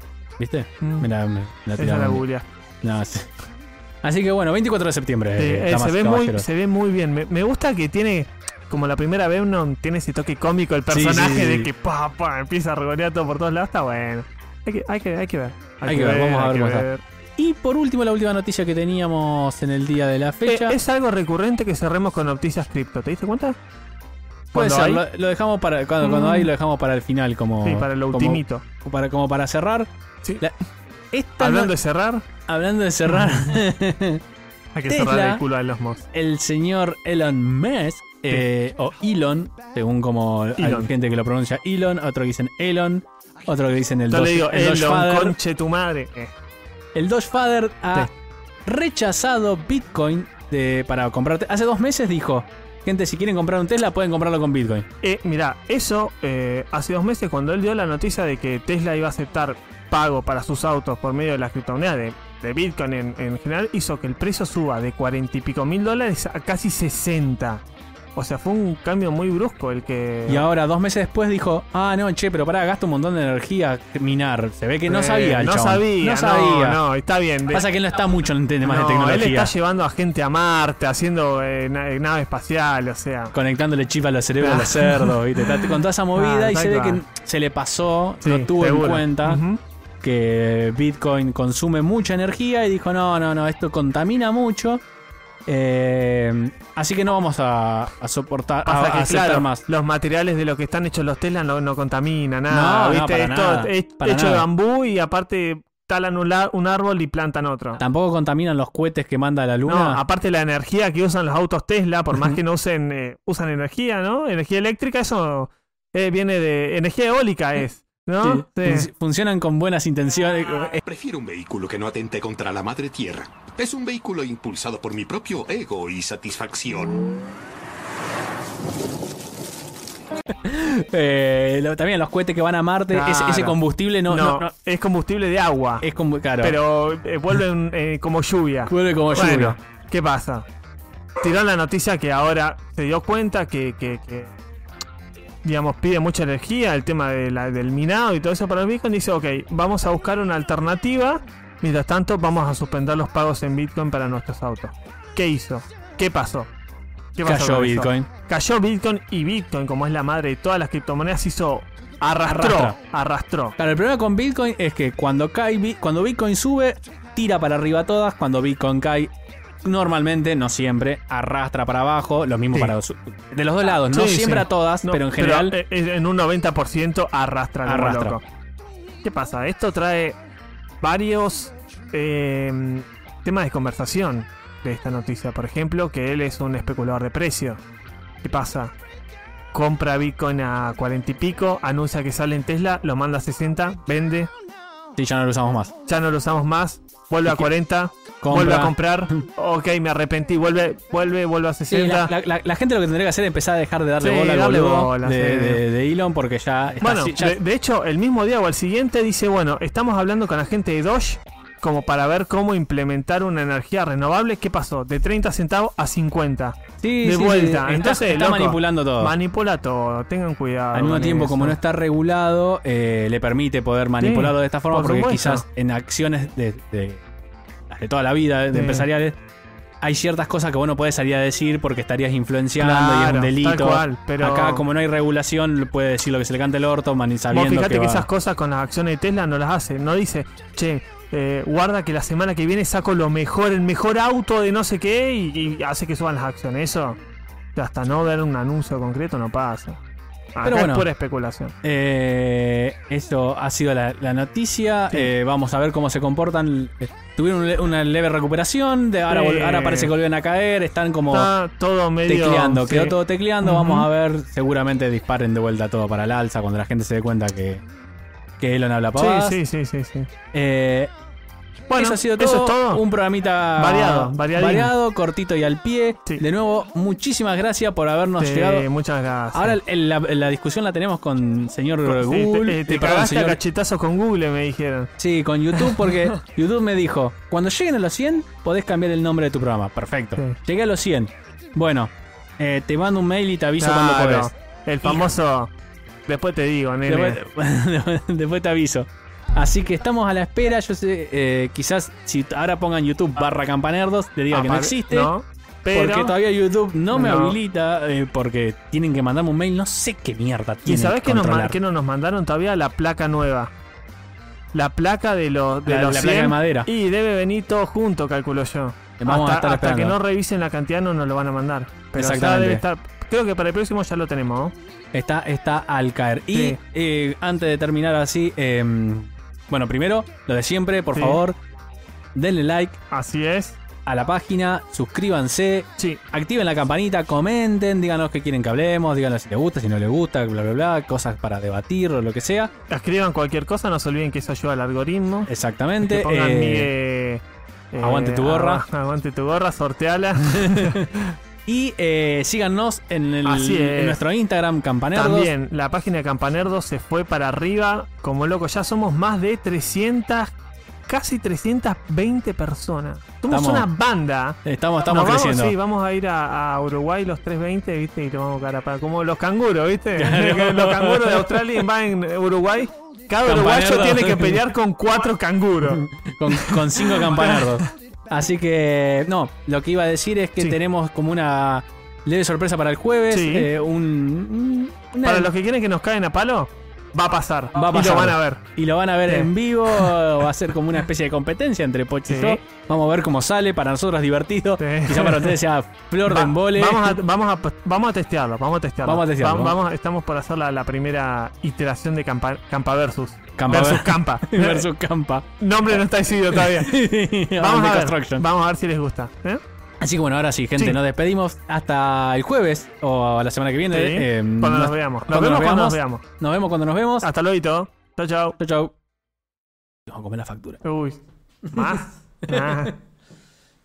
¿Viste? Mm. Mira, me, la Esa la tiraron. Julia. No, sí. Así que bueno, 24 de septiembre. Sí, eh, eh, damas se, y ve muy, caballeros. se ve muy bien. Me, me gusta que tiene, como la primera Venom, tiene ese toque cómico el Sí, sí, personaje sí, de sí. que pa, pa, empieza a regolear todo por todos lados. Está bueno. Hay que, hay que, hay que ver. Hay que ver, vamos a hay ver que cómo está. Y por último, la última noticia que teníamos en el día de la fecha. Eh, es algo recurrente que cerremos con noticias cripto. ¿Te diste cuenta? Puede Cuando ser, hay- lo, lo dejamos para. Cuando, cuando Mm. hay, lo dejamos para el final, como. Sí, para lo como- ultimito. para, como para cerrar. Sí. La- esta Hablando no- de cerrar, hablando de cerrar, hay que Tesla. cerrar el culo de los mos. el señor Elon Musk, eh, o Elon, según como hay Elon. gente que lo pronuncia Elon, otro que dicen Elon, otro que dicen el Yo Doge- le digo, el Doge Elon, Father". conche tu madre. Eh, El Dogefather ha Sí. rechazado Bitcoin de, para comprarte. Hace dos meses dijo, gente, si quieren comprar un Tesla pueden comprarlo con Bitcoin. Eh, mirá, eso eh, hace dos meses cuando él dio la noticia de que Tesla iba a aceptar pago para sus autos por medio de las criptomonedas de, de Bitcoin en, en general, hizo que el precio suba de 40 y pico mil dólares a casi 60. O sea, fue un cambio muy brusco el que... Y ahora, dos meses después, dijo, ah, no, che, pero pará, gasta un montón de energía minar. Se ve que no Eh, sabía el no chabón. sabía, No sabía. No, no, está bien. De- Pasa que él no está mucho en temas no, de tecnología. él está llevando a gente a Marte, haciendo eh, na- nave espacial, o sea... conectándole chip a los cerebros a los cerdos, ¿viste? Está- con toda esa movida Ah, y tal se ve que cual. se le pasó, Sí, no tuvo seguro. en cuenta Ujú. que Bitcoin consume mucha energía y dijo, no, no, no, esto contamina mucho. eh, así que no vamos a, a soportar, a, Pasa a que, Ah, aceptar claro, más. los materiales de lo que están hechos los Tesla no, no contaminan nada. No, no, ¿viste? para es nada, todo es para hecho de nada. bambú y aparte talan un, la- un árbol y plantan otro. Tampoco contaminan los cohetes que manda la No, luna. aparte la energía que usan los autos Tesla, por más que no usen, eh, usan energía, ¿no? Energía eléctrica, eso eh, viene de energía eólica, es, ¿no? Sí. Sí, func- Funcionan con buenas intenciones. Prefiero un vehículo que no atente contra la madre tierra. Es un vehículo impulsado por mi propio ego y satisfacción. Eh, lo- también los cohetes que van a Marte, ese- ese, Claro. combustible no, No, no- no- es combustible de agua, es como, claro, pero eh, vuelven eh, como lluvia. vuelve como lluvia. Bueno, ¿qué pasa? Tiró la noticia que ahora se dio cuenta que, que- que, digamos, pide mucha energía, el tema de la- del minado y todo eso para el Bitcoin. Dice, ok, vamos a buscar una alternativa. Mientras tanto, vamos a suspender los pagos en Bitcoin para nuestros autos. ¿Qué hizo? ¿Qué pasó? ¿Qué pasó Cayó con eso? Bitcoin. Cayó Bitcoin y Bitcoin, como es la madre de todas las criptomonedas, hizo... Arrastró, Arrastra. arrastró. Claro, el problema con Bitcoin es que cuando cae, Bi- cuando Bitcoin sube, tira para arriba todas. Cuando Bitcoin cae, normalmente, no siempre, arrastra para abajo. Lo mismo Sí. para los, de los dos lados, no Sí, siempre sí. a todas, No, pero en general. eh, eh, en un 90% arrastra, como Arrastra. loco. ¿Qué pasa? Esto trae varios eh, temas de conversación de esta noticia. Por ejemplo, que él es un especulador de precio. ¿Qué pasa? Compra Bitcoin a 40 y pico, anuncia que sale en Tesla, lo manda a 60, vende. Sí, ya no lo usamos más. ya no lo usamos más, vuelve a 40, vuelve a comprar, ok, me arrepentí, vuelve, vuelve, vuelve a Sí, 60. la, la- la- la gente lo que tendría que hacer es empezar a dejar de darle Sí, bola al darle boludo bola, de, sí. de- de Elon porque ya está Bueno, así, ya- de, de hecho, el mismo día o al siguiente dice, bueno, estamos hablando con la gente de Doge como para ver cómo implementar una energía renovable. ¿Qué pasó? De 30 centavos a 50. sí, de sí, sí, vuelta. está- Entonces, está loco, manipulando todo. Manipula todo, tengan cuidado. Al mismo con tiempo, eso. como no está regulado, eh, le permite poder manipularlo de esta forma, por porque supuesto. quizás en acciones de, de- las de toda la vida, de Sí. empresariales, hay ciertas cosas que vos no podés salir a decir porque estarías influenciando y es Claro, un delito. tal cual, pero- Acá, como no hay regulación, puede decir lo que se le cante el orto, mani Vos sabiendo fijate que, va- esas cosas con las acciones de Tesla no las hace. No dice, che, eh, guarda que la semana que viene saco lo mejor, el mejor auto de no sé qué y, y hace que suban las acciones. Eso, hasta no ver un anuncio concreto, no pasa. Acá Pero bueno. es pura especulación. Eh, eso ha sido la, la noticia. Eh, vamos a ver cómo se comportan. Eh, Tuvieron un le- una leve recuperación. De ahora, vol- Sí. ahora parece que volvieron a caer. Están como Está todo medio. tecleando. Quedó sí. todo tecleando. Ujú. Vamos a ver. Seguramente disparen de vuelta todo para el alza cuando la gente se dé cuenta que, que Elon habla Sí, pavadas. sí, sí, sí, sí. Eh, Bueno, eso ha sido todo. es todo. Un programita Variado, variadín. variado, cortito y al pie. Sí. De nuevo, muchísimas gracias por habernos Sí, llegado. muchas gracias. Ahora el- la, la discusión la tenemos con señor Sí, Google. te, eh, te eh, perdón, cagaste a señor- cachetazos con Google, me dijeron. Sí, con YouTube, porque YouTube me dijo, cuando lleguen a los 100, podés cambiar el nombre de tu programa. Perfecto. Sí. Llegué a los 100. Bueno, eh, te mando un mail y te aviso cuando Claro, podés. El famoso. Después te digo, nene. Después, después te aviso. Así que estamos a la espera. Yo sé, eh, quizás si ahora pongan YouTube barra campanerdos, te diga que no Apar- existe. No, pero. Porque todavía YouTube no me No. habilita, eh, porque tienen que mandarme un mail, no sé qué mierda ¿Y tienen sabés que que nos, ma- controlar. que no nos mandaron todavía la placa nueva? La placa de, los de La- los la placa de 100, madera. Eh, Y debe venir todo junto, calculo yo. Vamos a hasta estar hasta que esperando. no revisen la cantidad no nos lo van a mandar. Pero ya Exactamente. debe estar. Creo que para el próximo ya lo tenemos. ¿no? Está, está al caer. Y Sí. eh, antes de terminar así, eh, bueno, primero, lo de siempre, por Sí. favor, denle like Así es. a la página, suscríbanse, Sí. activen la campanita, comenten, díganos qué quieren que hablemos, díganos si les gusta, si no les gusta, bla, bla, bla, cosas para debatir o lo que sea. Escriban cualquier cosa, no se olviden que eso ayuda al algoritmo. Exactamente. Que pongan eh, Migue, eh, aguante tu gorra. agu- Aguante tu gorra, sorteala. y eh, síganos en, el- Así es. en nuestro Instagram, Campanerdos. También la página de Campanerdo se fue para arriba como loco. Ya somos más de 300, casi 320 personas. Somos Estamos- una banda. Estamos, estamos Nos vamos, creciendo. sí, vamos a ir a, a Uruguay los 320, ¿viste? Y lo vamos a cara para. Como los canguros, ¿viste? los canguros de Australia van en Uruguay. Cada uruguayo Campanerdo. tiene que pelear con cuatro canguros. con, con cinco campanardos. Así que, no, lo que iba a decir es que Sí. tenemos como una leve sorpresa para el jueves. Sí. eh, un, un- Para los que quieren que nos caen a palo, va a pasar. Va a Y pasar. lo van a ver. Y lo van a ver Sí. en vivo. Va a ser como una especie de competencia entre Poch y Sí. yo. Vamos a ver cómo sale. Para nosotros es divertido. Sí. Quizá para ustedes sea flor de Va- embole. Vamos a, vamos, a, vamos a testearlo, vamos a testearlo. Vamos a testearlo, Va- vamos. vamos- estamos por hacer la, la primera iteración de Campa, Campa Versus. Campa versus ver- Campa. Versus Campa. Nombre no está decidido todavía. Vamos vamos, a ver, vamos a ver si les gusta. ¿eh? Así que bueno, ahora sí, gente, Sí. nos despedimos hasta el jueves o la semana que viene. Sí, eh, cuando nos nos- veamos. Nos cuando vemos nos cuando nos veamos. veamos. nos vemos cuando nos vemos. Hasta luego. Chao, chao. Chau, chau. Vamos a comer la factura. Uy. Más. Ah.